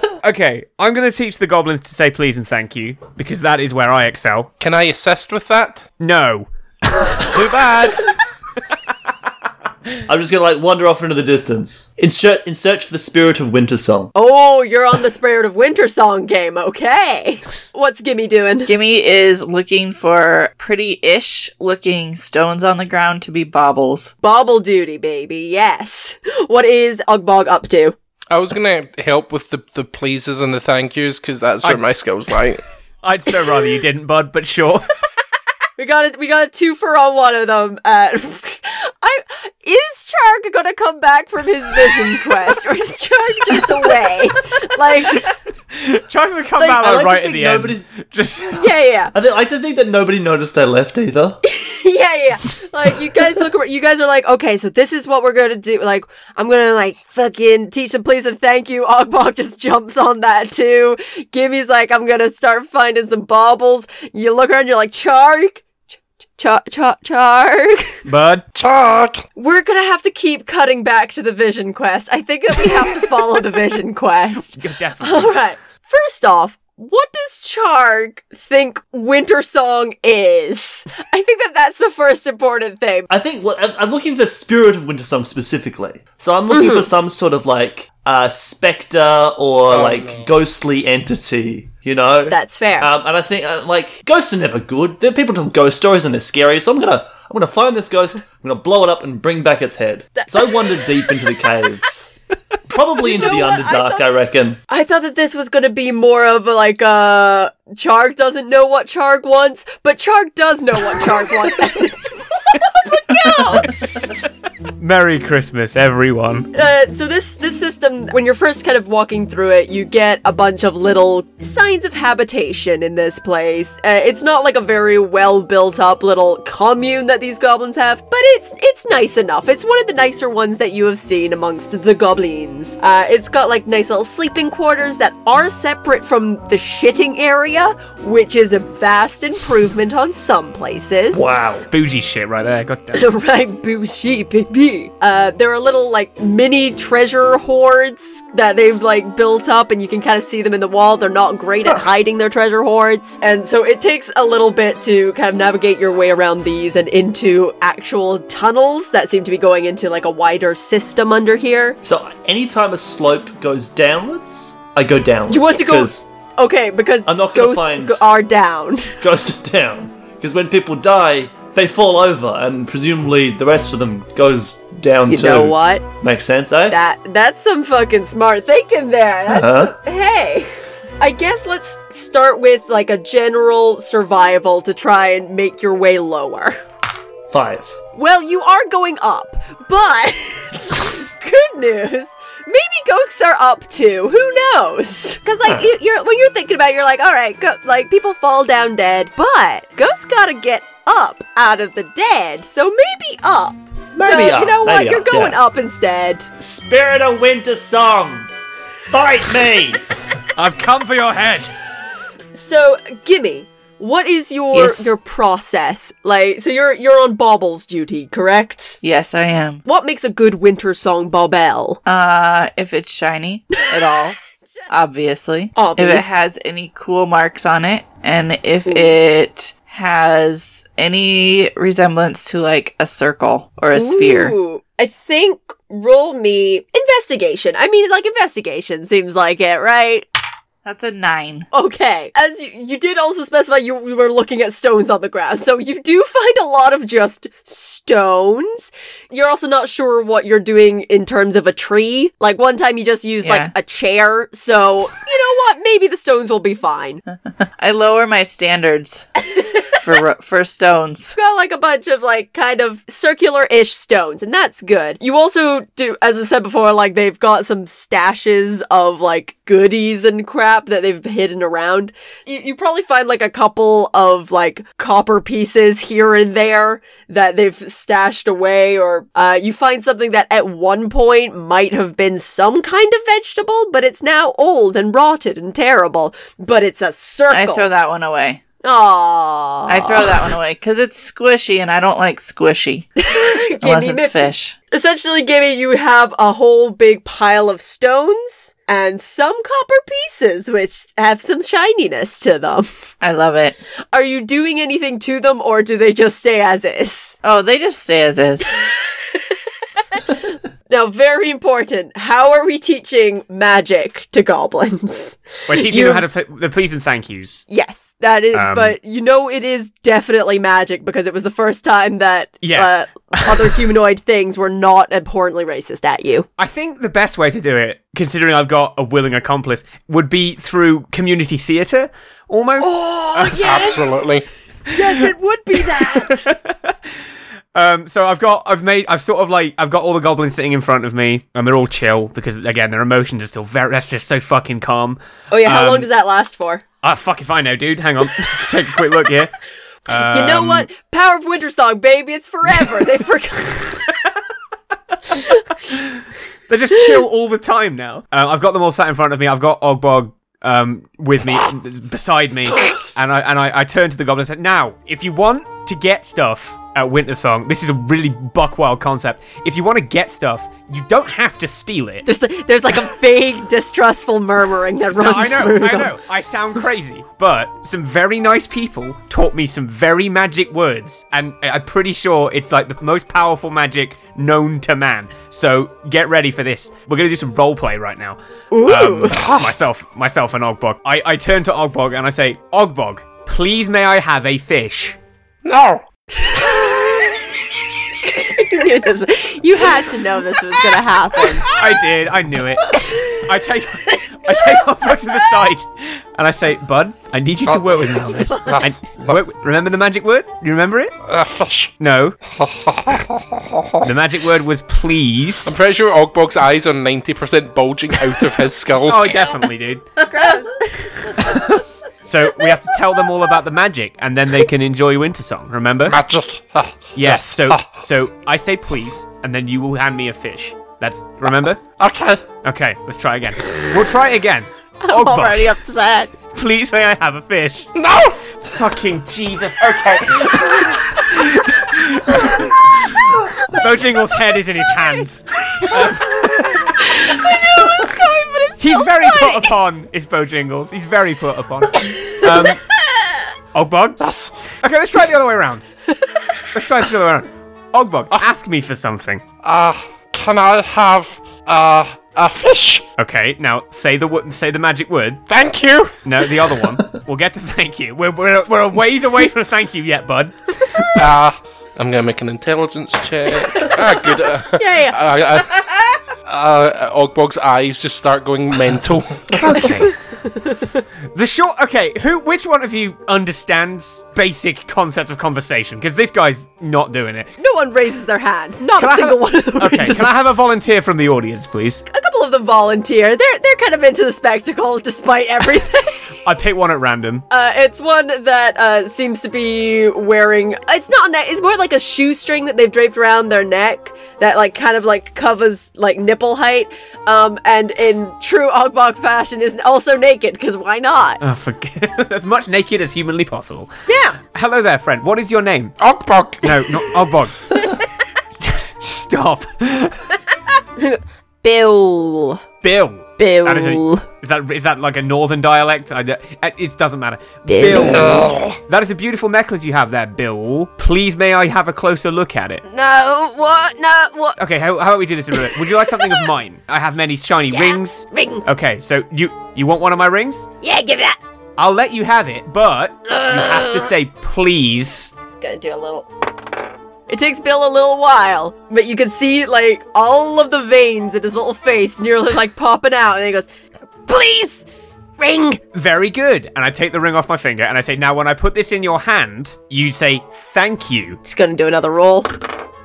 Okay, I'm gonna teach the goblins to say please and thank you because that is where I excel. Can I assist with that? No. Too bad. I'm just gonna like wander off into the distance. In, search in search of the spirit of winter song. Oh, you're on the spirit of winter song game. Okay. What's Gimme doing? Gimme is looking for pretty-ish looking stones on the ground to be baubles. Bobble duty, baby. Yes. What is Ogbog up to? I was gonna help with the the pleases and the thank yous because that's where my skills lie. I'd so rather you didn't, bud, but sure. We got a we got a twofer on one of them. Uh, I is Charg gonna come back from his vision quest, or is Charg just away? like, Charles has come Like, back I like, like to right at think the end. nobody's- Just yeah, yeah, I, think, I didn't think that nobody noticed I left either. yeah, yeah. Like, you guys look, you guys are like, okay, so this is what we're gonna do. Like, I'm gonna like fucking teach them please and thank you. Ogbog just jumps on that too. Gibby's like, I'm gonna start finding some baubles. You look around, you're like, Charg, Charg, Charg, Charg. bud. Talk. We're gonna have to keep cutting back to the vision quest. I think that we have to follow the vision quest. You're definitely. All right. First off, what does Charg think Winter Song is? I think that that's the first important thing. I think what I'm, I'm looking for the spirit of Winter Song specifically. So I'm looking Mm-hmm. for some sort of like uh, specter or Oh, like ghostly entity, you know. That's fair. um, and I think uh, like ghosts are never good. There are people tell ghost stories and they're scary. So I'm gonna I'm gonna find this ghost. I'm gonna blow it up and bring back its head. So I wander deep into the caves, probably into the know what? I underdark. thought- I reckon. I thought that this was gonna be more of a, like uh Charg doesn't know what Charg wants, but Charg does know what Charg wants. That is- Oh Merry Christmas, everyone. uh, so this this system, when you're first kind of walking through it, you get a bunch of little signs of habitation in this place. Uh, it's not like a very well built up little commune that these goblins have, but it's it's nice enough. It's one of the nicer ones that you have seen amongst the goblins. Uh, it's got like nice little sleeping quarters that are separate from the shitting area, which is a vast improvement on some places Wow, bougie shit right there. God damn. right bougie baby uh there are little like mini treasure hoards that they've like built up and you can kind of see them in the wall they're not great at hiding their treasure hoards and so it takes a little bit to kind of navigate your way around these and into actual tunnels that seem to be going into like a wider system under here So anytime a slope goes downwards, I go downwards. You want to go- 'cause okay because I'm not gonna ghosts find- g- are down ghosts are down because when people die, they fall over, and presumably the rest of them goes down you too. know what Makes sense, eh? that that's some fucking smart thinking there that's huh? Hey, I guess let's start with like a general survival to try and make your way lower. Five. Well, you are going up, but good news. Maybe ghosts are up too. Who knows? Because like you, you're when you're thinking about, it, you're like, all right, go, like people fall down dead, but ghosts gotta get up out of the dead. So maybe up. Maybe so, You up, know what? maybe You're up, going yeah. up instead. Spirit of Winter Song, fight me! I've come for your head. So, gimme. What is your Yes. your process like? So you're you're on baubles duty, correct? Yes, I am. What makes a good winter song baubel? Uh, if it's shiny at all, obviously. If it Obvious. has any cool marks on it, and if it has any resemblance to like a circle or a sphere. Ooh, I think roll me investigation. I mean, like investigation seems like it, right? That's a nine. Okay. As you, you did also specify you, you were looking at stones on the ground. So you do find a lot of just stones. You're also not sure what you're doing in terms of a tree. Like one time you just used Yeah. like a chair. So you know what? Maybe the stones will be fine. I lower my standards for for stones. got like a bunch of like kind of circular-ish stones and that's good you also do as i said before like they've got some stashes of like goodies and crap that they've hidden around you, you probably find like a couple of like copper pieces here and there that they've stashed away or uh, you find something that at one point might have been some kind of vegetable but it's now old and rotted and terrible but it's a circle I throw that one away. Aww. I throw that one away because it's squishy, and I don't like squishy unless it's fish. Essentially, Gibby, you have a whole big pile of stones and some copper pieces, which have some shininess to them. I love it. Are you doing anything to them, or do they just stay as is? Oh, they just stay as is. Now, very important. How are we teaching magic to goblins? We're teaching You- them how to say the please and thank yous. Yes, that is. Um, but you know, it is definitely magic because it was the first time that Yeah. uh, other humanoid things were not abhorrently racist at you. I think the best way to do it, considering I've got a willing accomplice, would be through community theatre, almost. Oh yes. Absolutely. yes, it would be that. Um, so I've got, I've made, I've sort of like, I've got all the goblins sitting in front of me, and they're all chill because again, their emotions are still very, that's just so fucking calm. Oh yeah, how Um, long does that last for? Ah, fuck if I know, dude. Hang on, let's take a quick look here. you Um, know what? Power of Winter Song, baby, it's forever. they forgot. They're just chill all the time now. Uh, I've got them all sat in front of me. I've got Ogbog um, with me, beside me, and I and I, I turned to the goblin and said, "Now, if you want to get stuff at Wintersong, this is a really buck wild concept. If you want to get stuff, you don't have to steal it." There's, there's like a vague, distrustful murmuring that No, runs I know, through I them. know. I sound crazy, but some very nice people taught me some very magic words, and I- I'm pretty sure it's like the most powerful magic known to man. So get ready for this. We're gonna do some role play right now. Um, myself, myself, and Ogbog. I, I turn to Ogbog and I say, Ogbog, please may I have a fish? No. you knew this. was- You had to know this was going to happen. I did. I knew it. I take. I take Ogbog to the side and I say, Bud, I need you Oh. to work with me on this. I- work with- remember the magic word? You remember it? Uh, fish. No. the magic word was please. I'm pretty sure Ogbog's eyes are 90% bulging out of his skull. Oh, definitely, dude. Gross. So we have to tell them all about the magic, and then they can enjoy Wintersong. Remember? Magic. Ah, Yes. So, so I say please, and then you will hand me a fish. That's remember? Okay. Okay, let's try again. We'll try it again. I'm Ogbot, already upset. please may I have a fish? No! Fucking Jesus. Okay. Bojingle's head is in his hands. It's coming, but it's He's very put upon, is Bo Jingles. He's very put upon. Um, Ogbog? Okay, let's try it the other way around. Let's try this the other way around. Ogbog, ask me for something. Uh, can I have uh, a fish? Okay, now say the wo- say the magic word. Thank you. No, the other one. We'll get to thank you. We're, we're, we're a ways away from thank you yet, bud. Uh, I'm gonna make an intelligence check. ah, good. Uh, yeah, yeah. uh, uh, Ogbog's eyes just start going mental. Okay. The short. Okay, who? Which one of you understands basic concepts of conversation? Because this guy's not doing it. No one raises their hand. Not a I single have one of them Okay, raises can I have a volunteer from the audience, please? A couple of them volunteer. They're they're kind of into the spectacle despite everything. I pick one at random. uh, it's one that uh, seems to be wearing. It's not a neck. It's more like a shoestring that they've draped around their neck that like kind of like covers like nipple height. Um, and in true Ogbok fashion, is also naked because why not? Oh, forget as much naked as humanly possible. Yeah. Hello there, friend. What is your name? Ogbog. No, not Ogbog. Stop, Bill. Bill. Bill. That is, a, is that is that like a northern dialect? I, d- it doesn't matter. Bill. That is a beautiful necklace you have there, Bill. Please, may I have a closer look at it? No. What? No. What? Okay, how, how about we do this in a minute? Would you like something of mine? I have many shiny rings. Rings. Okay, so you you want one of my rings? Yeah. Give that. I'll let you have it, but you have to say please. It's gonna do a little. It takes Bill a little while, but you can see like all of the veins in his little face nearly like popping out, and he goes, "Please, ring." Very good. And I take the ring off my finger and I say, now when I put this in your hand, you say thank you. He's gonna do another roll.